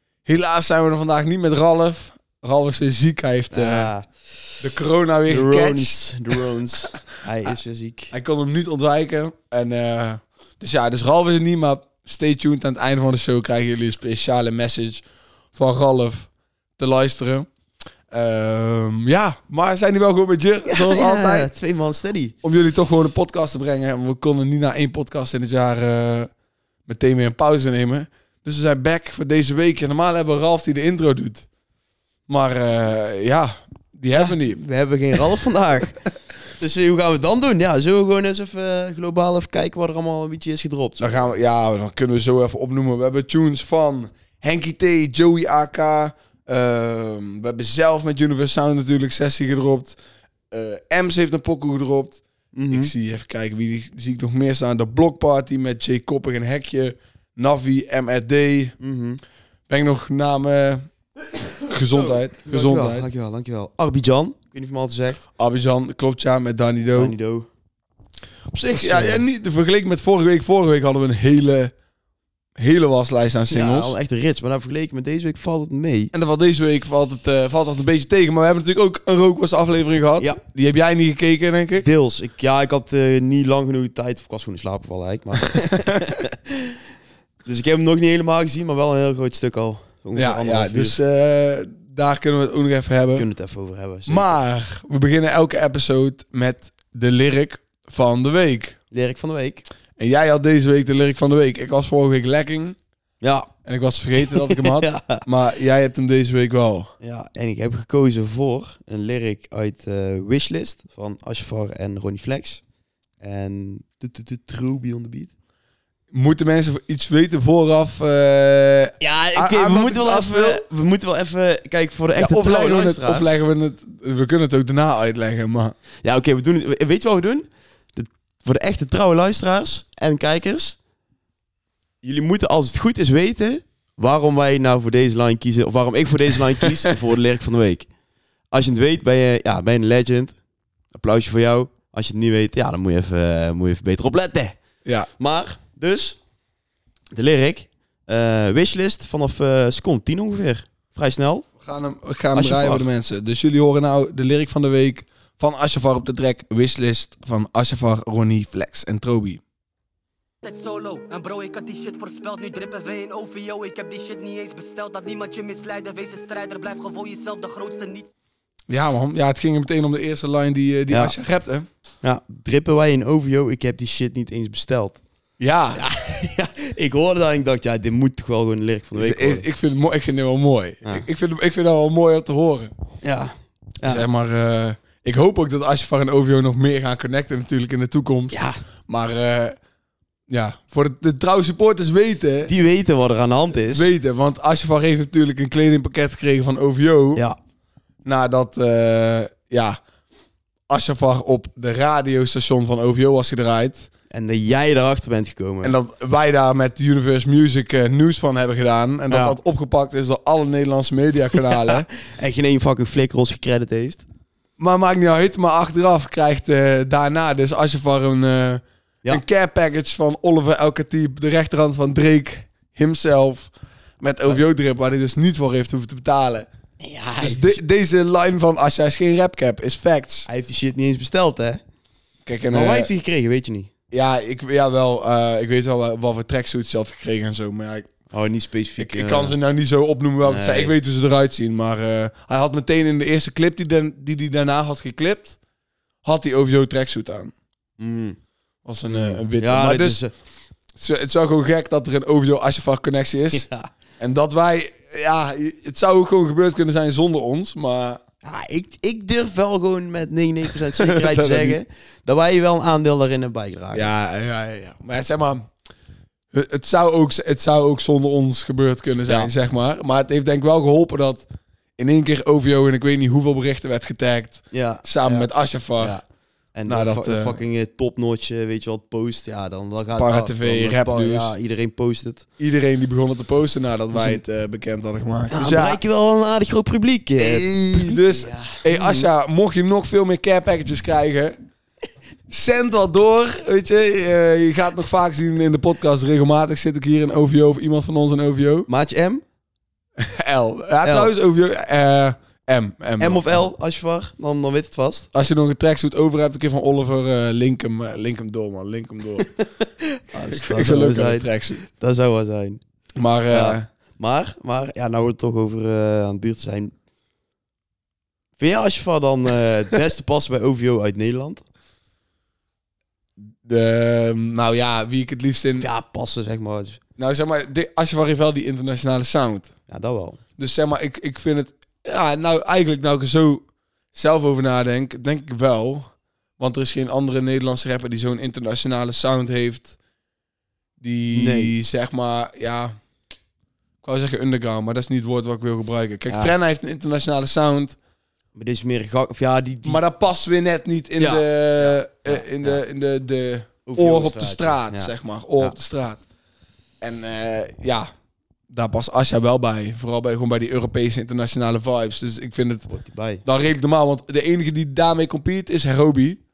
Helaas zijn we er vandaag niet met Ralf. Ralf is weer ziek. Hij heeft eh, Ah, de corona de weer gecatcht. Rones. De Rones. Hij is weer ziek. Hij kon hem niet ontwijken. En, eh, dus ja, dus Ralf is er niet, maar stay tuned. Aan het einde van de show krijgen jullie een speciale message van Ralf te luisteren. Ehm, ja, maar zijn die wel goed met je, zoals Ja, altijd. Twee man steady. om jullie toch gewoon een podcast te brengen. We konden niet na één podcast in het jaar eh, meteen weer een pauze nemen. Dus we zijn back voor deze week. En normaal hebben we Ralf die de intro doet. Maar eh, ja, die hebben we niet. We hebben geen Ralf vandaag. Dus eh, hoe gaan we het dan doen? Ja, zullen we gewoon eens even eh, globaal even kijken wat er allemaal een beetje is gedropt? Dan, gaan we, ja, dan kunnen we zo even opnoemen. We hebben tunes van Henky T, Joey AK. ehm, we hebben zelf met Universal Sound natuurlijk sessie gedropt. Eh, Ems heeft een pokoe gedropt. Mhm. Ik zie even kijken wie zie ik nog meer staan. De Blokparty met Jay Koppig en Hekje. Navi, MRD. Mhm. Ben ik nog namen. Gezondheid. Dankjewel, gezondheid. dankjewel, dankjewel. Arbidjan. Ik weet niet of je hem altijd zegt. Abidjan, klopt ja, met Danny Do. Danny Do. Op zich, ja, ja, niet vergeleken met vorige week. Vorige week hadden we een hele, hele waslijst aan Ja, singles. al echt een rits. Maar nou, vergeleken met deze week valt het mee. en dan valt deze week valt het, eh, valt het een beetje tegen. Maar we hebben natuurlijk ook een rookworst aflevering gehad. Ja. Die heb jij niet gekeken, denk ik. Deels. Ik, ja, ik had eh, niet lang genoeg de tijd. Of ik was gewoon in slaap gevallen eigenlijk. Maar dus ik heb hem nog niet helemaal gezien, maar wel een heel groot stuk al. Ongeveer Ja, ja anderhalf uur. dus eh, daar kunnen we het ook nog even hebben. We kunnen het even over hebben. zeker. Maar we beginnen elke episode met de lyric van de week. Lyric van de week. En jij had deze week de lyric van de week. Ik was vorige week lekking Ja. en ik was vergeten dat ik hem had. ja. Maar jij hebt hem deze week wel. Ja, en ik heb gekozen voor een lyric uit eh, Wishlist van Ashfar en Ronnie Flex. En de- de- de True Beyond the Beat. Moeten mensen iets weten vooraf? eh, Ja, oké, we Ah, we, moeten moeten wel wel even- even, we moeten wel even... Kijk, voor de ja, echte of, trouwe leggen we het, luisteraars. of leggen we het... We kunnen het ook daarna uitleggen, maar... Ja, oké, we doen het. we- Weet je wat we doen? De- voor de echte trouwe luisteraars en kijkers. Jullie moeten, als het goed is, weten waarom wij nou voor deze line kiezen. Of waarom ik voor deze line kies en voor de lyric van de week. Als je het weet, ben je, ja, ben je een legend. Applausje voor jou. Als je het niet weet, ja, dan moet je even, eh, moet je even beter opletten. Ja, Maar, dus, de lyric. eh, wishlist vanaf eh seconde 10 ongeveer. Vrij snel. we gaan hem, we gaan hem Ashafar. draaien voor de mensen. Dus jullie horen nou de lyric van de week van Ashafar op de track. Wishlist van Ashafar, Ronnie, Flex en Trobi. Altijd solo, en bro, ik had die shit voorspeld. Nu drippen we in OVO. Ik heb die shit niet eens besteld. Dat niemand je misleiden. Wees een strijder, blijf gewoon jezelf, de grootste niet. Ja man, ja, het ging meteen om de eerste line die, eh, die Ja. Asha repte. Ja, drippen wij in OVO. Ik heb die shit niet eens besteld. Ja, ja, ik hoorde dat en ik dacht, ja, dit moet toch wel gewoon de lyric van de Dus week ik, worden. ik, vind het mooi, ik vind het wel mooi. Ja. Ik, ik vind, ik vind het wel mooi om te horen. Ja. Ja. Zeg maar, eh, ik hoop ook dat Ashfar en OVO nog meer gaan connecten natuurlijk in de toekomst. ja, Maar eh, ja, voor de, de trouwe supporters weten, die weten wat er aan de hand is. weten. Want Ashfar heeft natuurlijk een kledingpakket gekregen van OVO. Ja, Nadat, eh ja, Ashfar op de radiostation van OVO was gedraaid. en dat jij erachter bent gekomen. En dat wij daar met Universe Music eh, nieuws van hebben gedaan. En dat Ja. dat opgepakt is door alle Nederlandse mediakanalen. en geen één fucking flikker ons gecredit heeft. Maar maakt niet uit. Maar achteraf krijgt eh, daarna dus Ashafar een, eh, Ja. een care package van Oliver Elkatib, de rechterhand van Drake, himself. Met OVO-drip, waar hij dus niet voor heeft hoeven te betalen. Ja, hij, Dus heeft, de- deze line van Asha is geen rapcap, is facts. hij heeft die shit niet eens besteld, hè. Kijk, en, maar eh, waar heeft hij gekregen, weet je niet. ja, ik, ja, wel, eh, ik weet wel wa- wat voor tracksuits ze had gekregen en zo. Maar ja, ik, Oh, niet specifiek. ik, ik kan ze nou niet zo opnoemen welke het zijn. Nee. Ik weet hoe ze eruit zien. Maar eh, hij had meteen in de eerste clip die hij die, die daarna had geklipt, had hij OVO-tracksuit aan. Als een, eh, een witte. Mm. Ja, maar dit dus, is, eh, Het is- Het is wel gewoon gek dat er een OVO Ashafar connectie is. ja. En dat wij, ja, het zou ook gewoon gebeurd kunnen zijn zonder ons. Maar Ja, ik, ik durf wel gewoon met 99% zekerheid te Dat zeggen dat wij wel een aandeel daarin hebben bijgedragen. ja, ja, ja, ja. Maar zeg maar, het het zou ook, het zou ook zonder ons gebeurd kunnen zijn, Ja. zeg maar. Maar het heeft denk ik wel geholpen dat in één keer OVO en ik weet niet hoeveel berichten werd getagd. ja. Samen Ja. met Ashafar, Ja. En Nou, dat, dat, fu- eh, fucking eh, topnotch, eh, weet je wel, post. Ja, dan, dan gaat Para ah, TV, dan- rap pa- nieuws. Ja, iedereen post het. iedereen die begon het te posten nadat een- wij het eh, bekend hadden gemaakt. Ja, dus dan ja, Nou, bereik je wel een aardig groot publiek. eh. Hey, dus, hey Asja, mocht je nog veel meer care packages krijgen, Zend wat door, weet je. Eh, je gaat nog vaak zien in de podcast. Regelmatig zit ik hier in OVO of iemand van ons in OVO. Maatje M, L. Ja, trouwens, OVO... eh, M, M. M of L, als je var, dan, dan weet het vast. Als je nog een tracksuit over hebt, een keer van Oliver, eh link, hem, eh, link hem door, man. Link hem door. ik vind het zo leuk aan de zijn. tracksuit. Dat zou wel zijn. Maar eh, Ja. Maar, maar ja, nou we het toch over eh, aan het buurt zijn. Vind jij Ashvar dan eh, het beste passen bij OVO uit Nederland? de, nou ja, wie ik het liefst in... Ja, passen zeg maar. Nou, zeg maar, de- als je van Rivel die internationale sound. Ja, dat wel. Dus zeg maar, ik, ik vind het... Ja, nou eigenlijk, nou ik er zo zelf over nadenk, denk ik wel. Want er is geen andere Nederlandse rapper die zo'n internationale sound heeft. Die Nee. zeg maar, ja... Ik wou zeggen underground, maar dat is niet het woord wat ik wil gebruiken. Kijk, Ja. Frenna heeft een internationale sound. Maar dit is meer gak... Of ja, die, die Maar dat past weer net niet in Ja. de, Ja. eh, in de, in de, de OVO oor op de straatje. straat, Ja. zeg maar. Oor Ja. op de straat. En eh, ja, daar past Asja wel bij. Vooral bij, gewoon bij die Europese internationale vibes. Dus ik vind het Wordt die bij. dan redelijk normaal. Want de enige die daarmee compete is Herobi.